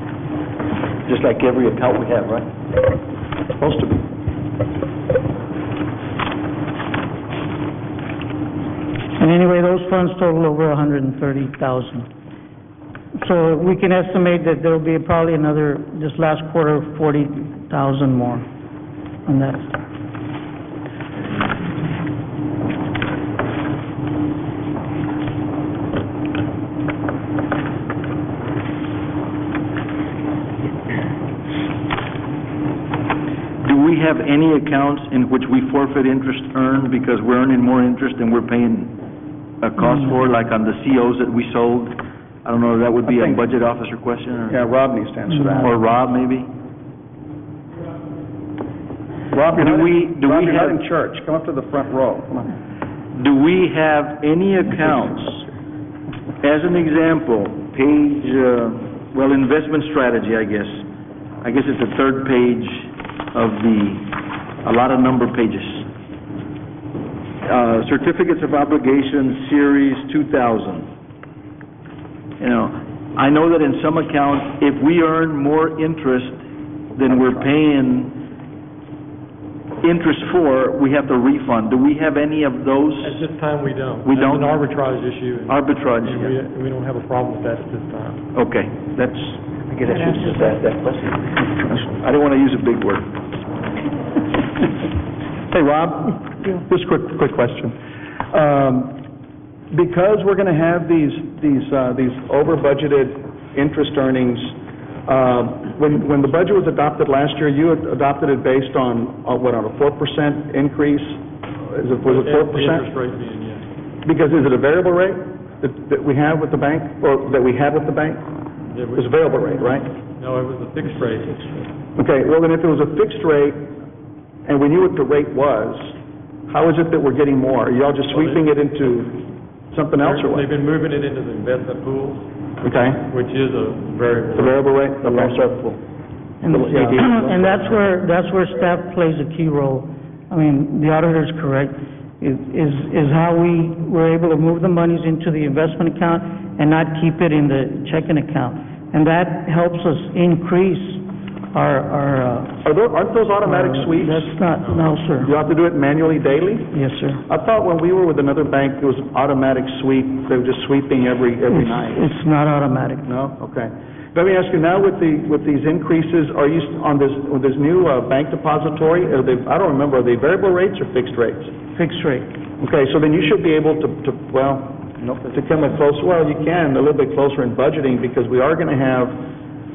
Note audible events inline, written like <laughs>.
Just like every account we have, right? Supposed to be. And anyway, those funds total over a hundred and thirty thousand. So we can estimate that there'll be probably another, this last quarter, forty thousand more on that. Do we have any accounts in which we forfeit interest earned because we're earning more interest than we're paying a cost for, like on the COs that we sold? I don't know, that would be I a think- budget officer question or, Yeah, Rob needs to answer that. or Rob maybe? Rob, you're do not in- we- do Rob, we you're not have- in church, come up to the front row, come on. Do we have any accounts, as an example, page, uh, well, investment strategy, I guess. I guess it's the third page of the, a lot of number pages. Uh, Certificates of Obligation, Series 2000. You know, I know that in some accounts, if we earn more interest than we're paying interest for, we have to refund. Do we have any of those? At this time, we don't. We don't? It's an arbitrage issue, and- Arbitrage, and yeah. we, we don't have a problem with that at this time. Okay, that's, I guess I should have just asked that question. I don't want to use a big word. Hey, Rob, just a quick, quick question. Um, Because we're going to have these, these, uh, these over-budgeted interest earnings, uh, when, when the budget was adopted last year, you had adopted it based on, on what, on a four percent increase? Is it, was it four The percent? Interest rate being, yes. Because is it a variable rate that, that we have with the bank, or that we had with the bank? It was- It's a variable rate, right? No, it was a fixed rate. Okay, well, then if it was a fixed rate, and we knew what the rate was, how is it that we're getting more? Are y'all just sweeping it into something else or what? They've been moving it into the investment pools, Okay, which is a variable. the variable rate? The Okay. loss of- And Yeah. and that's where, that's where staff plays a key role. I mean, the auditor's correct, is, is is how we were able to move the monies into the investment account and not keep it in the checking account. And that helps us increase our, our, uh... Are tho- Aren't those automatic uh, sweeps? That's not, no, sir. You have to do it manually daily? Yes, sir. I thought when we were with another bank, it was an automatic sweep, they were just sweeping <laughs> every, every It's, night. it's not automatic. No? Okay. Let me ask you, now with the, with these increases, are you, s- on this, with this new uh, bank depository, are they, I don't remember, are they variable rates or fixed rates? Fixed rate. Okay, so then you should be able to, to, well, to come in close, well, you can, a little bit closer in budgeting, because we are gonna have,